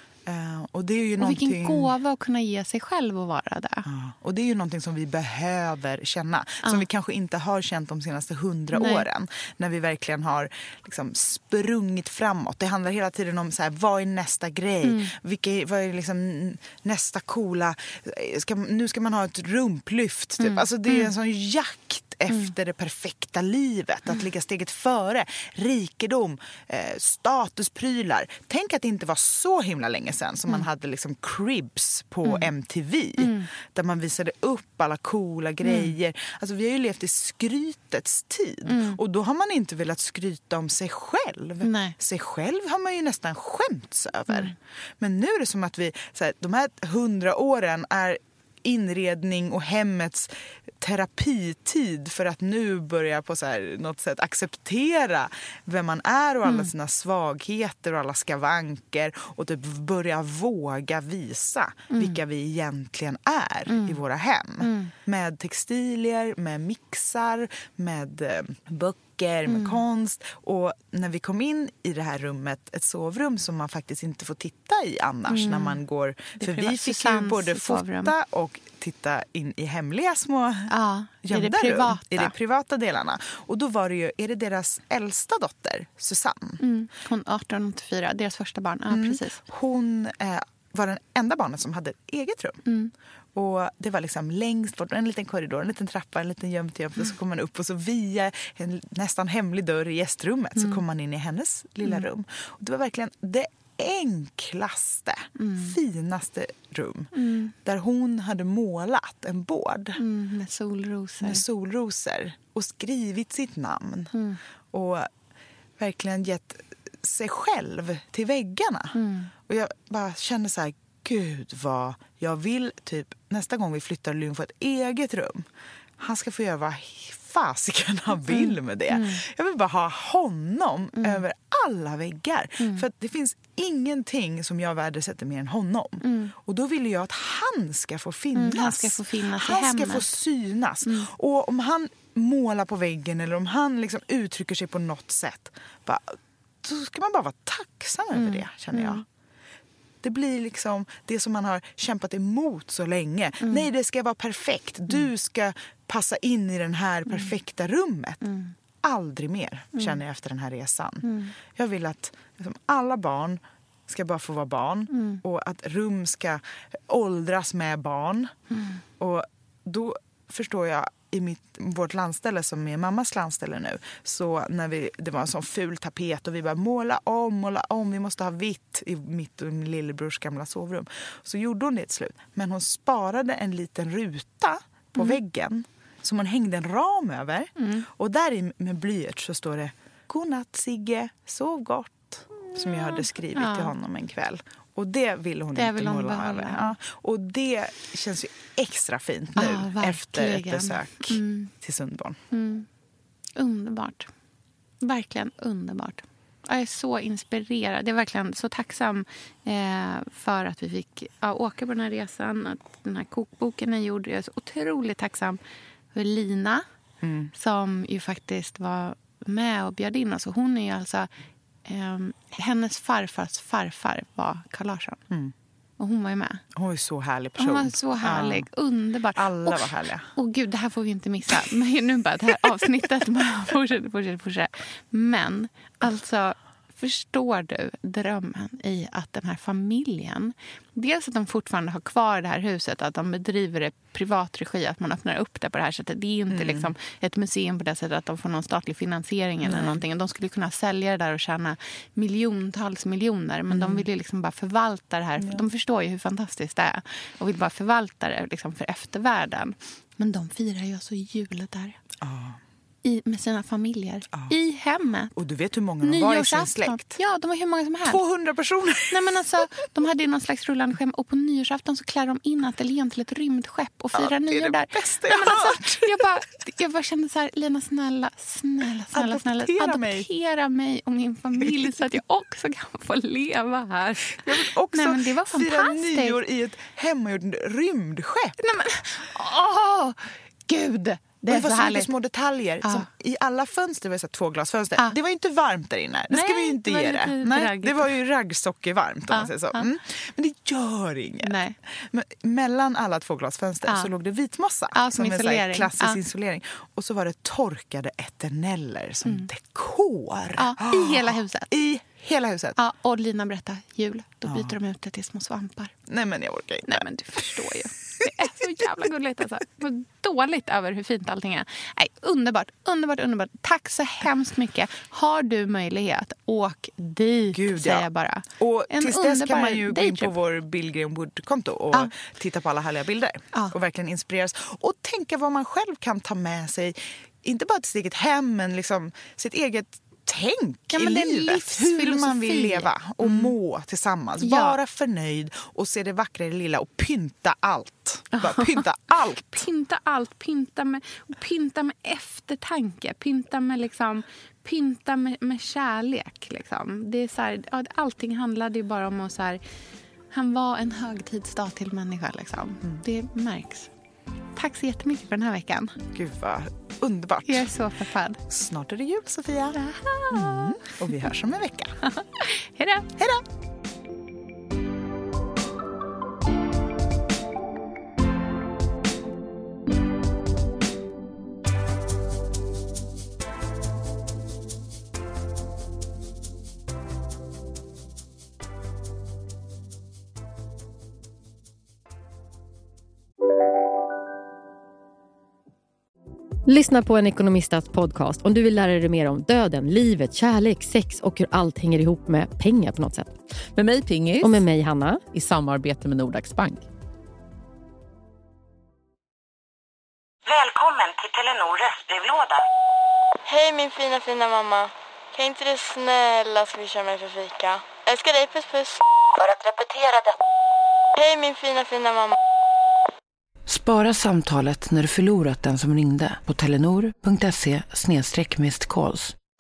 Eh, och det är ju Och någonting... vilken gåva att kunna ge sig själv att vara det. Ja, och det är ju någonting som vi behöver känna. Som vi kanske inte har känt de senaste hundra Nej. åren. När vi verkligen har liksom sprungit framåt. Det handlar hela tiden om så här, vad är nästa grej? Mm. Vilka, vad är liksom nästa coola... Ska, nu ska man ha ett rumplyft. Typ. Mm. Alltså, det är en sån jakt efter det perfekta livet. Mm. Att ligga steget före. Rikedom, eh, statusprylar. Tänk att det inte var så himla länge sedan som Mm. man hade liksom cribs på MTV. Där man visade upp alla coola grejer. Alltså, vi har ju levt i skrytets tid. Och då har man inte velat skryta om sig själv. Nej. Sig själv har man ju nästan skämts över. Men nu är det som att vi, så här, de här hundra åren är inredning och hemmets terapitid för att nu börja på så här, något sätt acceptera vem man är och alla sina svagheter och alla skavanker och typ börja våga visa vilka vi egentligen är i våra hem. Med textilier, med mixar, med eh, böcker, med konst. Och när vi kom in i det här rummet, ett sovrum som man faktiskt inte får titta i annars när man går... Det För vi fick ju både fota och titta in i hemliga små Ja, i det gömda privata. rum. I de privata delarna. Och då var det ju, är det deras äldsta dotter, Susanne? Mm. Hon 1884, deras första barn. Ja, precis. Hon eh, var den enda barnet som hade ett eget rum. Mm. Och Det var liksom längst bort, en liten korridor, en liten trappa, en liten gömt gömt. Och så kom man upp och så via en nästan hemlig dörr i gästrummet Mm. så kom man in i hennes lilla rum. Och Det var verkligen det enklaste, Mm. finaste rum. Där hon hade målat en bård Mm, med solrosor. med solrosor och skrivit sitt namn. Mm. Och verkligen gett sig själv till väggarna. Mm. Och jag bara kände så här, gud vad jag vill typ nästa gång vi flyttar Lynn få ett eget rum. Han ska få göra vad fasiken han vill med det. Jag vill bara ha honom över alla väggar. För att det finns ingenting som jag värdesätter mer än honom. Och då vill jag att han ska få finnas. han ska få finnas i Han ska hemmet. få synas. Och om han målar på väggen eller om han liksom uttrycker sig på något sätt. Bara, så ska man bara vara tacksam över det, känner jag. Det blir liksom det som man har kämpat emot så länge. Nej, det ska vara perfekt. Du ska passa in i det här perfekta rummet. Aldrig mer, känner jag efter den här resan. Jag vill att liksom, alla barn ska bara få vara barn och att rum ska åldras med barn. Och då förstår jag i mitt, vårt landställe som är mammas landställe nu, så när vi, det var en sån ful tapet och vi bara måla om, måla om, vi måste ha vitt i mitt och min lillebrors gamla sovrum. Så gjorde hon det till slut. Men hon sparade en liten ruta på väggen som hon hängde en ram över. Och där i med blyerts så står det Godnatt Sigge, sov gott. Som jag hade skrivit Ja. till honom en kväll. Och det ville hon Det inte vill hon måla behålla. Ja. Och det känns ju extra fint nu Ja, efter ett besök Mm. till Sundborn. Underbart. Verkligen underbart. Jag är så inspirerad. Jag är verkligen så tacksam eh, för att vi fick åka på den här resan. Att den här kokboken är gjord. Jag är så otroligt tacksam för Lina som ju faktiskt var med och bjöd in oss. Och hon är ju alltså... Eh, hennes farfars farfar var Carl Larsson. Och hon var ju med. Hon är så härlig person. Hon var så härlig. Underbar. Alla Och- var härliga. Åh gud, det här får vi inte missa. Men nu bara det här avsnittet fortsätter, fortsätter, fortsätter. Men alltså, förstår du drömmen i att den här familjen... Dels att de fortfarande har kvar det här huset, att de bedriver det privat regi, att man öppnar upp det på det här sättet. Det är inte liksom ett museum på det sättet att de får någon statlig finansiering eller någonting. De skulle kunna sälja det där och tjäna miljontals miljoner. Men de vill ju liksom bara förvalta det här. De förstår ju hur fantastiskt det är och vill bara förvalta det liksom för eftervärlden. Men de firar ju alltså jul där. Ja. I, med sina familjer i hemmet. Och du vet hur många de var i sin släkt? Ja, de var hur många som helst. 200 personer! Nej, men alltså, de hade någon slags rullande schema och på nyårsafton så klär de in ateljén till ett rymdskepp och firar det är nyår det där. bästa Nej, jag har alltså, jag, bara, jag bara kände så här, Lina snälla, snälla, snälla, snälla Adoptera mig. adoptera mig och min familj så att jag också kan få leva här. Jag vill också Nej, men det var fira nyår i ett hemmagjort rymdskepp. Nej, men, åh, gud! Det Det, var så så mycket små detaljer. Ja. Som I alla fönster var det så här tvåglasfönster. Ja. Det var inte varmt där inne. Det ska Nej, vi ju inte ge det. Nej, det var ju raggsockervarmt om Ja, man säger så. Mm. Men det gör inget. Nej. Men mellan alla tvåglasfönster Ja. så låg det vitmossa. Ja, som en klassisk isolering. Och så var det torkade eterneller som dekor. Mm. Ja, I hela huset. I hela huset. Ja, och Lina berättade jul. Då byter de ut det till små svampar. Nej men jag orkar inte. Nej, men du förstår ju. Det är så jävla gulligt. Alltså. Vad dåligt över hur fint allting är. Nej, underbart, underbart, underbart. Tack så hemskt mycket. Har du möjlighet, åk dit, Gud, säger ja. jag bara. Och En tills dess kan man ju gå in på vår Billgren Wood-konto och Ja. titta på alla härliga bilder. Och verkligen inspireras. Och tänka vad man själv kan ta med sig. Inte bara till sitt eget hem, men liksom sitt eget tänk Ja, i livet. Hur man vill leva och må tillsammans. Ja. Vara förnöjd och se det vackra i det lilla och pynta allt. Bara pynta allt. Pynta allt. Pynta med, pynta med eftertanke. Pynta med, liksom, pynta med, med kärlek. Liksom. Det är så här, allting handlade ju bara om att... Så här, han var en högtidsdag till människa. Liksom. Det märks. Tack så jättemycket för den här veckan. Gud vad underbart. Jag är så peppad. Snart är det jul Sofia. Mm. Och vi hörs om en vecka. Hej då! Hej då! Lyssna på en ekonomistats podcast om du vill lära dig mer om döden, livet, kärlek, sex och hur allt hänger ihop med pengar på något sätt. Med mig Pingis, Och med mig Hanna. i samarbete med Nordax Bank. Välkommen till Telenor röstbrevlåda. Hej min fina fina mamma. Kan inte du snälla swisha mig för fika? Älskar dig, puss puss. För att repetera detta. Hej min fina fina mamma. Spara samtalet när du förlorat den som ringde på telenor.se calls.